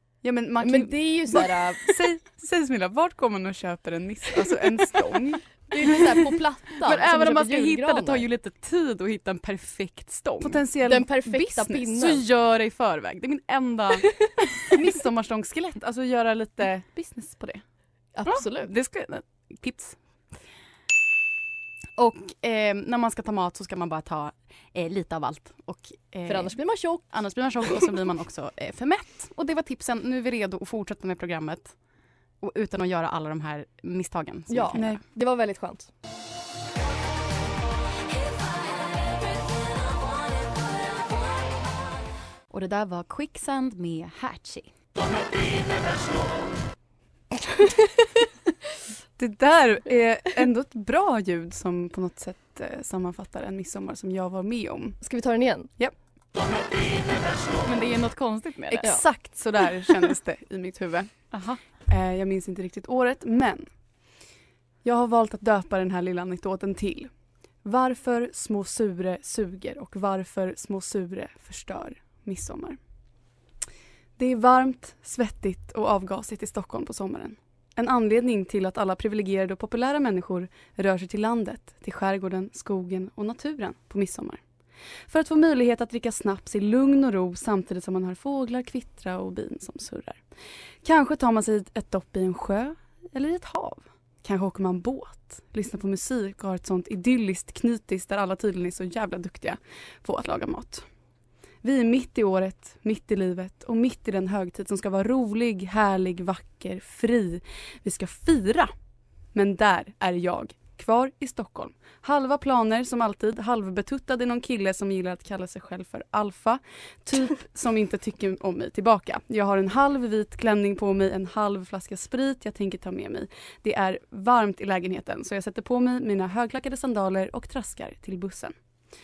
Ja men man kan Men det är ju såhär, Säg, säg Smilla, vart går man och köper en, miss, alltså en stång? det är ju såhär på plattan. men som även om man ska köper hitta det julgranar. tar ju lite tid att hitta en perfekt stång. Potentiell Den perfekta Så pinnen. gör det i förväg. Det är min enda... midsommarstångskelett, alltså göra lite business på det. Absolut. Det ska, tips. Och eh, när man ska ta mat så ska man bara ta eh, lite av allt. Och, eh, För annars blir man tjock. annars blir man tjock och så blir man också eh, för mätt. Och det var tipsen. Nu är vi redo att fortsätta med programmet. Och utan att göra alla de här misstagen. som Ja. vi kan göra. Det var väldigt skönt. Och det där var Quicksand med Hatchie. Det där är ändå ett bra ljud som på något sätt eh, sammanfattar en midsommar som jag var med om. Ska vi ta den igen? Men det är något konstigt med det. Exakt så där kändes det i mitt huvud. Aha. Eh, jag minns inte riktigt året, men jag har valt att döpa den här lilla anekdoten till Varför små sure suger och varför små sure förstör midsommar. Det är varmt, svettigt och avgasigt i Stockholm på sommaren. En anledning till att alla privilegierade och populära människor rör sig till landet, till skärgården, skogen och naturen på midsommar. För att få möjlighet att dricka snaps i lugn och ro samtidigt som man hör fåglar kvittra och bin som surrar. Kanske tar man sig ett- ett dopp i en sjö eller i ett hav. Kanske åker man båt, lyssnar på musik och har ett sånt idylliskt knytis där alla tydligen är så jävla duktiga på att laga mat. Vi är mitt i året, mitt i livet och mitt i den högtid som ska vara rolig, härlig, vacker, fri. Vi ska fira. Men där är jag, kvar i Stockholm. Halva planer som alltid, halvbetuttad i någon kille som gillar att kalla sig själv för alfa. Typ som inte tycker om mig tillbaka. Jag har en halv vit klänning på mig, en halv flaska sprit jag tänker ta med mig. Det är varmt i lägenheten så jag sätter på mig mina högklackade sandaler och traskar till bussen.